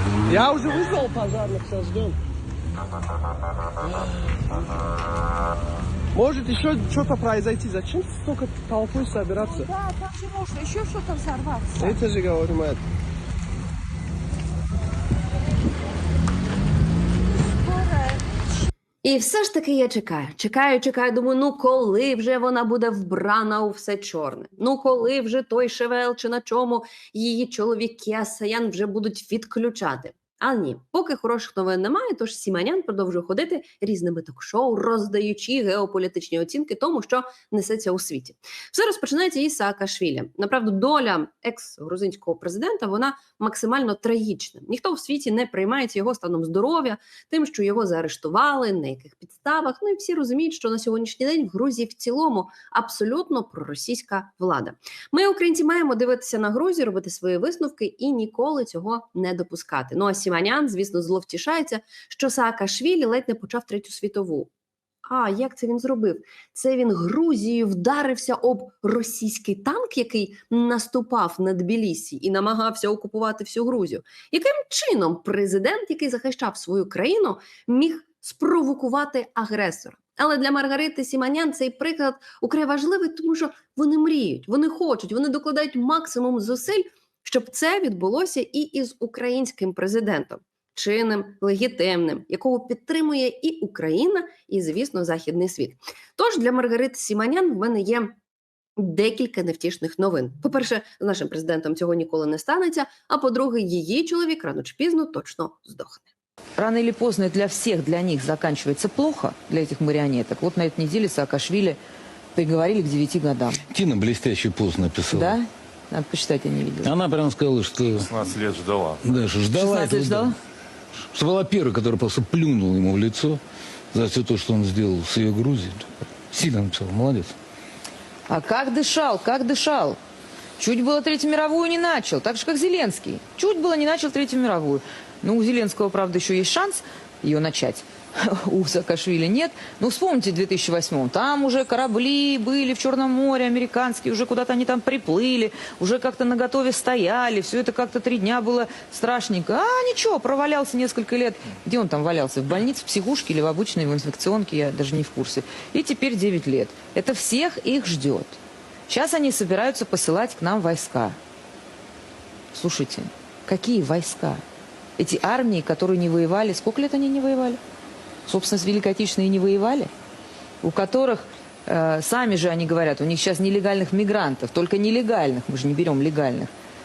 Я уже вызвал пожарных, сейчас ждем. Может еще что-то произойти, зачем столько толпой собираться? Да, там же можно еще что-то взорваться. Это же говорю, Мэтт. І все ж таки я чекаю, чекаю, чекаю. Думаю, ну коли вже вона буде вбрана у все чорне? Ну коли вже той шевел чи на чому її чоловіки Асаян вже будуть відключати? А ні, поки хороших новин немає, тож Сіманян продовжує ходити різними ток-шоу, роздаючи геополітичні оцінки тому, що несеться у світі. Все розпочинається із Саакашвілі. Направду, доля екс-грузинського президента вона максимально трагічна. Ніхто в світі не приймається його станом здоров'я, тим, що його заарештували, на яких підставах. Ну і всі розуміють, що на сьогоднішній день в Грузії в цілому абсолютно проросійська влада. Ми, українці, маємо дивитися на Грузію, робити свої висновки і ніколи цього не допускати. Ну а Сіманян, звісно, зловтішається, що Саакашвілі ледь не почав третю світову. А як це він зробив? Це він Грузією вдарився об російський танк, який наступав на Тбілісі і намагався окупувати всю Грузію. Яким чином президент, який захищав свою країну, міг спровокувати агресора? Але для Маргарити Сіманян цей приклад украй важливий, тому що вони мріють, вони хочуть, вони докладають максимум зусиль, щоб це відбулося і із українським президентом, чинним, легітимним, якого підтримує і Україна, і, звісно, західний світ. Тож для Маргарити Сіманян в мене є. Декілька невтішних новин. По-перше, з нашим президентом цього ніколи не станеться. А по-друге, її чоловік рано чи пізно точно здохне. Рано или поздно для всех, для них заканчивается плохо, для этих марионеток. Вот на этой неделе Саакашвили приговорили к 9 годам. Тина блестящий пост написала. Да? Надо почитать, я не видела. Она прям сказала, что... 16 лет ждала. Да, что ждала. 16 этого, ждала? Что была первой, которая просто плюнула ему в лицо за все то, что он сделал с ее Грузией. Сильно написала, молодец. А как дышал, как дышал? Чуть было Третью мировую не начал, так же, как Зеленский. Чуть было не начал Третью мировую. Ну, у Зеленского, правда, еще есть шанс ее начать. У Саакашвили нет. Ну, вспомните 2008 Там уже корабли были в Черном море, американские, уже куда-то они там приплыли, уже как-то на готове стояли. Все это как-то три дня было страшненько. А, ничего, провалялся несколько лет. Где он там валялся? В больнице, в психушке или в обычной в инфекционке? Я даже не в курсе. И теперь 9 лет. Это всех их ждет. Сейчас они собираются посылать к нам войска. Слушайте, какие войска? Эти армии, которые не воевали, сколько лет они не воевали? Собственно, с Великой Отечественной и не воевали. У которых, э, сами же они говорят, у них сейчас нелегальных мигрантов, только нелегальных, мы же не берем легальных,